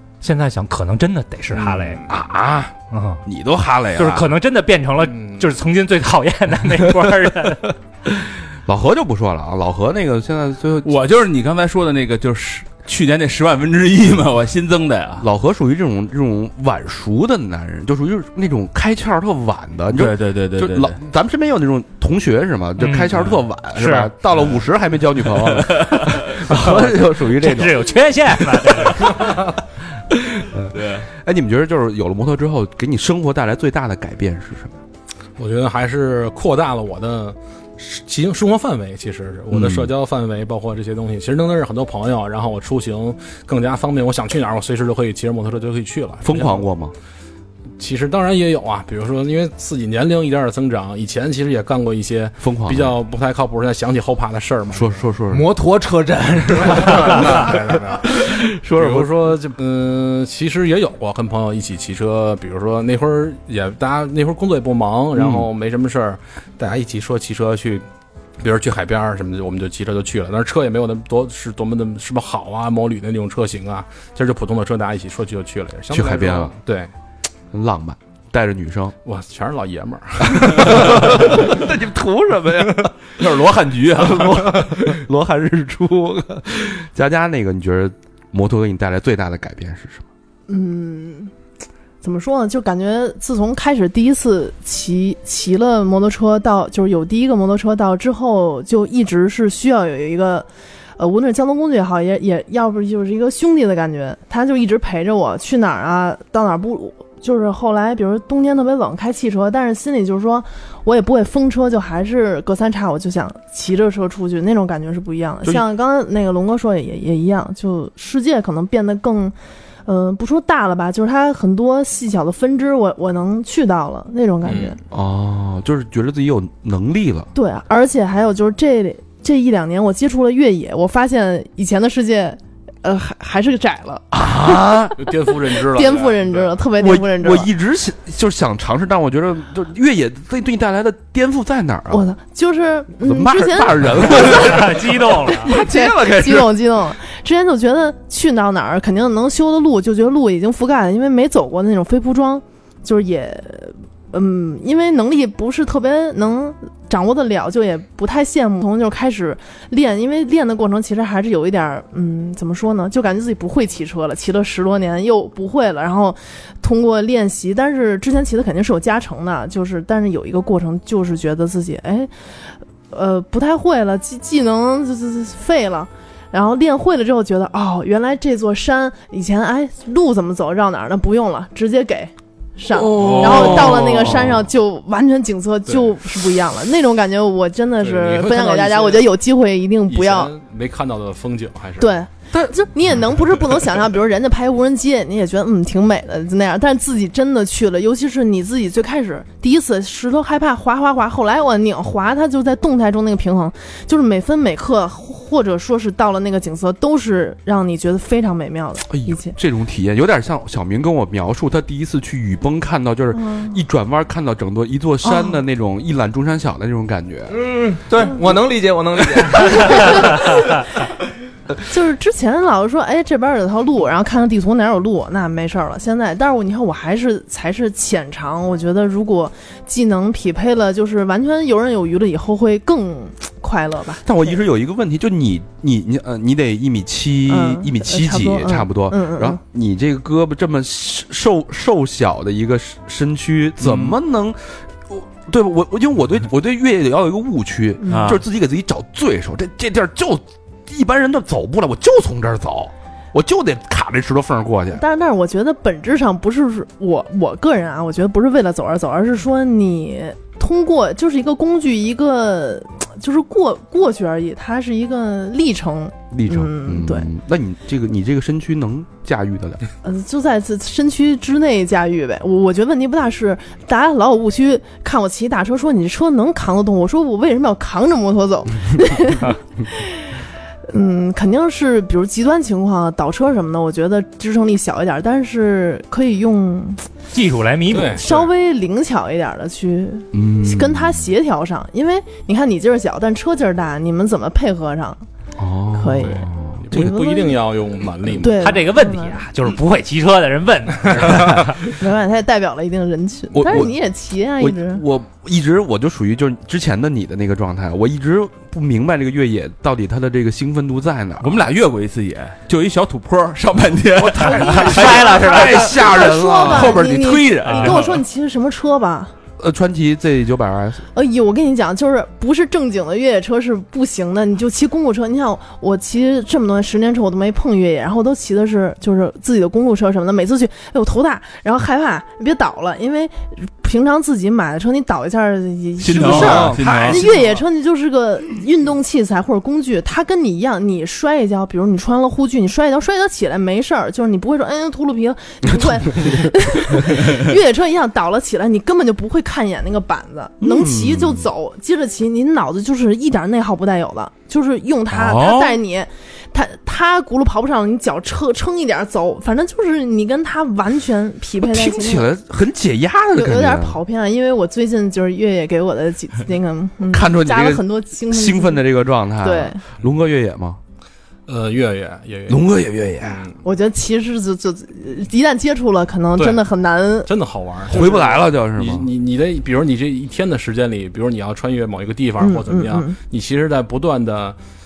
现在想可能真的得是哈雷，啊，嗯，你都哈雷了，就是可能真的变成了嗯，就是曾经最讨厌的那波人。老何就不说了啊，老何那个现在最后我就是你刚才说的那个，就是去年那十万分之一嘛，我新增 的呀。老何属于这种这种晚熟的男人，就属于那种开窍特晚的，你就对对对对就对，老咱们身边有那种同学是吗？就开窍特晚、嗯是吧？到了五十还没交女朋友 呢，老何就属于这 种是。有缺陷的。对哎，你们觉得就是有了摩托之后，给你生活带来最大的改变是什么？我觉得还是扩大了我的骑行生活范围，其实是嗯我的社交范围，包括这些东西，其实能认识很多朋友，然后我出行更加方便，我想去哪儿，我随时都可以骑着摩托车就可以去了。疯狂过吗？其实当然也有啊，比如说因为自己年龄一点点增长，以前其实也干过一些疯狂比较不太靠谱，现在想起后怕的事儿嘛。说说说说摩托车站， 说比如说这嗯、其实也有过跟朋友一起骑车，比如说那会儿也大家那会儿工作也不忙，然后没什么事儿，大家一起说骑车去。比如去海边儿什么的，我们就骑车就去了。但是车也没有那么多，是多么的什么好啊，毛驴的那种车型啊，其实就普通的车，大家一起说去就去了。相对去来海边说了？对，浪漫，带着女生，哇，全是老爷们儿。那你们图什么呀？那是罗汉局啊。罗汉日出，佳佳那个你觉得摩托给你带来最大的改变是什么？嗯，怎么说呢？就感觉自从开始第一次骑骑了摩托车到，就是有第一个摩托车到之后，就一直是需要有一个，呃，无论是交通工具也好，也也要不就是一个兄弟的感觉，他就一直陪着我去哪儿啊，到哪儿不。就是后来，比如冬天特别冷，开汽车，但是心里就是说，我也不会封车，就还是隔三差五就想骑着车出去，那种感觉是不一样的。就像刚刚那个龙哥说也也也一样，就世界可能变得更嗯、不说大了吧，就是它很多细小的分支我，我能去到了那种感觉。嗯哦，就是觉得自己有能力了。对，而且还有就是这这一两年我接触了越野，我发现以前的世界，呃，还还是窄了， 就颠覆认知 了，颠覆认知了，特别我颠覆认知啊我了。一直想就是想尝试，但我觉得就越野对对你带来的颠覆在哪儿啊？我操，就是怎么嗯，骂之前 骂人了？ 太 激动了，接了开激始。动激动。之前就觉得去到哪儿肯定能修的路，就觉得路已经覆盖了，因为没走过那种非铺装，就是也，嗯，因为能力不是特别能掌握得了，就也不太羡慕。从就开始练，因为练的过程其实还是有一点儿，嗯，怎么说呢，就感觉自己不会骑车了，骑了十多年又不会了，然后通过练习，但是之前骑的肯定是有加成的，就是但是有一个过程，就是觉得自己哎。呃，不太会了，技技能就是废了，然后练会了之后，觉得哦，原来这座山以前哎路怎么走，绕哪儿呢？不用了，直接给上。然后到了那哦个山上，就完全景色就是不一样了，那种感觉我真的对是你会分享给大看到一家。些我觉得有机会一定以前不要没看到的风景，还是对，但就你也能不是不能想象，比如人家拍无人机，你也觉得嗯挺美的就那样，但是自己真的去了，尤其是你自己最开始第一次石头害怕滑滑滑，后来我拧滑，它就在动态中那个平衡，就是每分每刻或或者说是到了那个景色，都是让你觉得非常美妙的哎一呦切，。这种体验有点像小明跟我描述他第一次去雨崩看到，就是嗯一转弯看到整座一座山的那种一览众山小的那种感觉。啊嗯，对我能理解，我能理解。就是之前老是说，哎，这边有条路，然后看看地图哪有路，那没事儿了。现在，但是我你看，我还是才是浅尝。我觉得如果技能匹配了，就是完全游刃有余了，以后会更快乐吧。但我一直有一个问题，就你你你呃，你得一米七嗯一米七几呃差差不不多，嗯嗯嗯然后你这个胳膊这么瘦瘦小的一个身身躯，怎么能？我对吧？我我因为我对我对越野要有一个误区，嗯啊就是自己给自己找罪受，这这地儿就一般人都走不了，我就从这儿走，我就得卡这石头缝儿过去。但是，但是我觉得本质上不是我我个人啊，我觉得不是为了走而走，而是说你通过就是一个工具，一个嘖就是过过去而已，它是一个历程，历程，嗯对。那你这个你这个身躯能驾驭得了？呃，就在自身躯之内驾驭呗。我我觉得问题不大是，大家老有误区，看我骑大车说你这车能扛得动，我说我为什么要扛着摩托走？ 嗯，肯定是比如极端情况啊倒车什么的，我觉得支撑力小一点，但是可以用技术来弥补。对，稍微灵巧一点的去嗯跟它协调上，因为你看你劲儿小，但车劲儿大，你们怎么配合上？嗯哦可以，对不不一定要用蛮力嘛。对他这个问题啊，就是不会骑车的人问，没办法，它也代表了一定人群我，但是我你也骑啊，我一直。我一直我就属于就是之前的你的那个状态，我一直不明白这个越野到底它的这个兴奋度在哪儿。我们俩越过一次野，就一小土坡上半天，摔了是吧？太吓人哎说吧，后边你你推着你啊跟我说你骑的什么车吧？呃，川崎 Z 九百 S，哎呦，我跟你讲，就是不是正经的越野车是不行的，你就骑公路车。你想，我骑这么多年，十年车我都没碰越野，然后都骑的是就是自己的公路车什么的。每次去，哎呦头大，然后害怕，别倒了，因为平常自己买的车，你倒一下也心是疼个事儿哎啊。心疼啊那越野车你就是个运动器材或者工具，它跟你一样，你摔一跤，比如你穿了护具，你摔一跤，摔一跤起来没事儿，就是你不会说嗯秃噜皮了，你 不会。 越野车一样倒了起来，你根本就不会看一眼那个板子，嗯能骑就走，接着骑，你脑子就是一点内耗不带有的，就是用它，哦它带你，它它轱辘刨不上，你脚撑撑一点走，反正就是你跟它完全匹配在一听起。起来很解压的有感有点觉。啊跑偏了，因为我最近就是越野给我的几那个，嗯、看出你加这了个很多兴奋兴奋的剂这个啊状态，对，，龙哥越野吗？呃，越野越野，龙哥也越野，嗯，我觉得骑士就就一旦接触了，可能对真的很难。真的好玩儿。回不来了就是你吗？，你你的，比如你这一天的时间里，比如你要穿越某一个地方嗯或怎么样嗯嗯，你其实在不断的